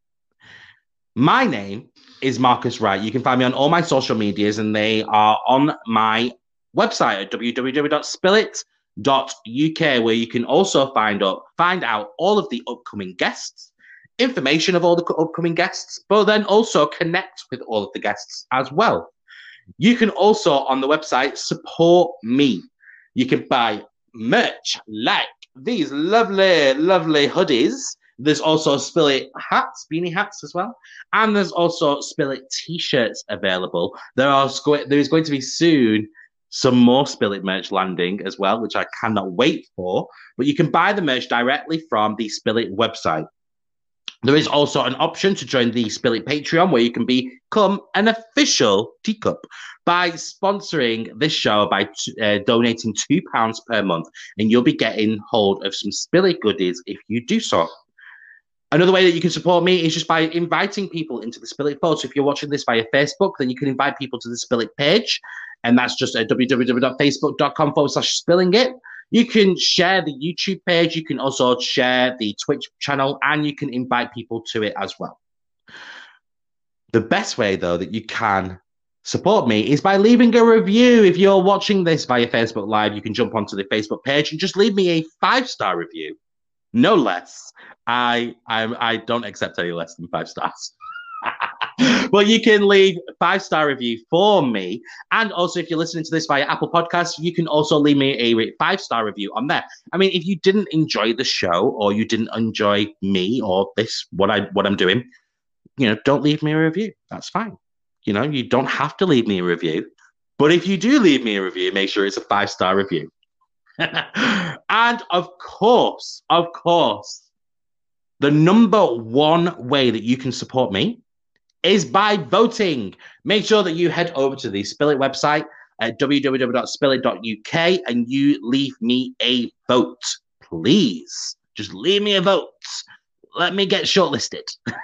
My name is Marcus Wright. You can find me on all my social medias, and they are on my website at www.spillit.uk, where you can also find out find out all of the upcoming guests, information of all the upcoming guests, but then also connect with all of the guests as well. You can also on the website support me. You can buy merch like these lovely, lovely hoodies. There's also Spillit hats, beanie hats as well, and there's also Spillit t-shirts available. There are there is going to be soon some more Spillit merch landing as well, which I cannot wait for. But you can buy the merch directly from the Spillit website. There is also an option to join the Spillit Patreon where you can become an official teacup by sponsoring this show by uh, donating £2 per month, and you'll be getting hold of some Spillit goodies if you do so. Another way that you can support me is just by inviting people into the Spillit fold. So if you're watching this via Facebook, then you can invite people to the Spillit page, and that's just at www.facebook.com forward slash spilling it. You can share the YouTube page, you can also share the Twitch channel, and you can invite people to it as well. The best way, though, that you can support me is by leaving a review. If you're watching this via Facebook Live, you can jump onto the Facebook page and just leave me a five star review, no less. I I, I don't accept any less than five stars. Well, you can leave five star review for me, and also if you're listening to this via Apple Podcasts, you can also leave me a five star review on there. I mean, if you didn't enjoy the show or you didn't enjoy me or this what I what I'm doing, you know, don't leave me a review. That's fine. You know, you don't have to leave me a review, but if you do leave me a review, make sure it's a five star review. and of course, of course, the number one way that you can support me is by voting. Make sure that you head over to the Spillit website at www.spillit.uk and you leave me a vote. Please, just leave me a vote. Let me get shortlisted.